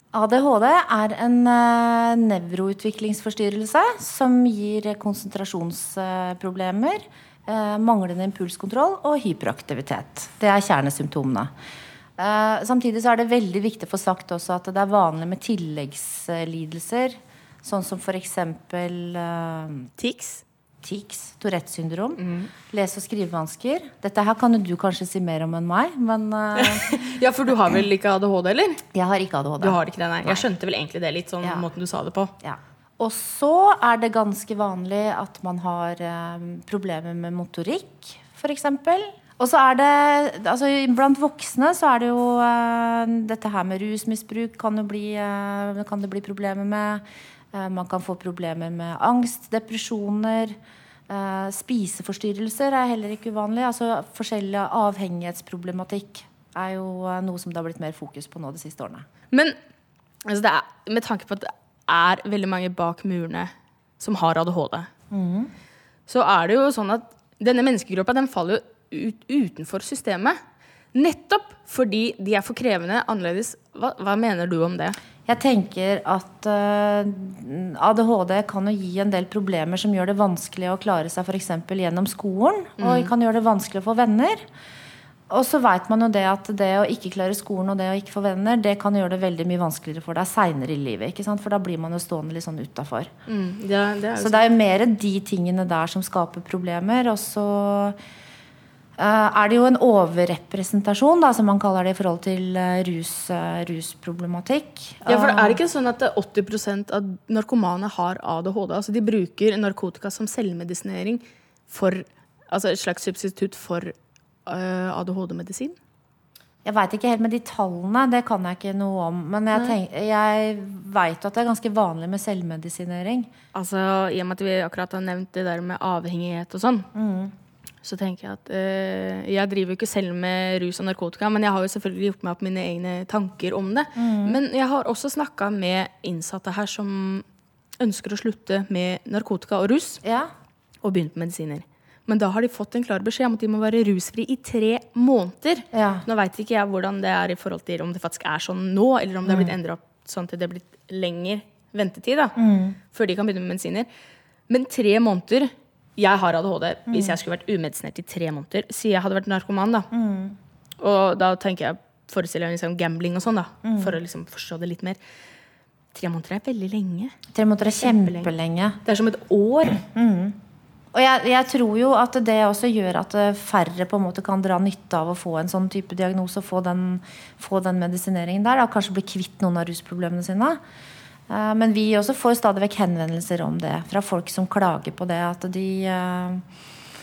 ADHD er en eh, nevroutviklingsforstyrrelse som gir konsentrasjonsproblemer, eh, manglende impulskontroll og hyperaktivitet. Det er kjernesymptomene. Eh, samtidig så er det veldig viktig å få sagt også at det er vanlig med tilleggslidelser, sånn som f.eks. Eh, Tics? tics, Tourettes syndrom, lese- og skrivevansker. Dette her kan jo du kanskje si mer om enn meg, men eh, Ja, for du har vel ikke ADHD, eller? jeg har ikke ADHD. Du har ikke det, nei. Jeg skjønte vel egentlig det litt, sånn Ja. måten du sa det på. Ja. Og så er det ganske vanlig at man har eh, problemer med motorikk, f.eks. Og så er det, altså Blant voksne så er det jo eh, dette her med rusmisbruk kan, jo bli, eh, kan det bli problemer med. Eh, man kan få problemer med angst, depresjoner. eh, spiseforstyrrelser er heller ikke uvanlig. altså Forskjellig avhengighetsproblematikk er jo eh, noe som det har blitt mer fokus på nå de siste årene. Men altså det er, med tanke på at det er veldig mange bak murene som har ADHD, så er det jo sånn at denne menneskegruppa den faller jo ut, utenfor systemet. Nettopp fordi de er for krevende, annerledes. Hva, hva mener du om det? Jeg tenker at eh, ADHD kan jo gi en del problemer som gjør det vanskelig å klare seg f.eks. gjennom skolen. Og kan gjøre det vanskelig å få venner. Og så veit man jo det at det å ikke klare skolen og det å ikke få venner, det kan gjøre det veldig mye vanskeligere for deg seinere i livet. ikke sant? For da blir man jo stående litt sånn utafor. det, Så Mm, det er jo mer de tingene der som skaper problemer. Og så eh, er det jo en overrepresentasjon, da, som man kaller det, i forhold til eh, rus, eh, rusproblematikk. ja, for er det ikke sånn at eh, 80 av narkomane har ADHD? Altså De bruker narkotika som selvmedisinering for Altså et slags substitutt for eh, ADHD-medisin? Jeg veit ikke helt med de tallene, det kan jeg ikke noe om. Men jeg, tenk, jeg veit at det er ganske vanlig med selvmedisinering. Altså, I og med at vi akkurat har nevnt det der med avhengighet og sånn, så tenker jeg at eh, jeg driver jo ikke selv med rus og narkotika, men jeg har jo selvfølgelig gjort meg opp mine egne tanker om det. Men jeg har også snakka med innsatte her som ønsker å slutte med narkotika og rus, Ja. og begynt med medisiner. Men da har de fått en klar beskjed om at de må være rusfri i tre måneder. Ja. Nå veit ikke jeg hvordan det er i forhold til om det faktisk er sånn nå, eller om det har blitt endra opp sånn til det er blitt lenger ventetid da, før de kan begynne med medisiner. Men tre måneder Jeg har ADHD. Hvis jeg skulle vært umedisinert i tre måneder, si jeg hadde vært narkoman, da. Og da tenker jeg forestiller jeg meg liksom gambling og sånn, da, for å liksom forstå det litt mer. Tre måneder er veldig lenge. Tre måneder er kjempelenge. Det er som et år. Og jeg, jeg tror jo at det også gjør at eh, færre på en måte kan dra nytte av å få en sånn type diagnose og få den, få den medisineringen der. Da. Kanskje bli kvitt noen av rusproblemene sine. Eh, Men vi også får stadig vekk henvendelser om det fra folk som klager på det. At de, eh,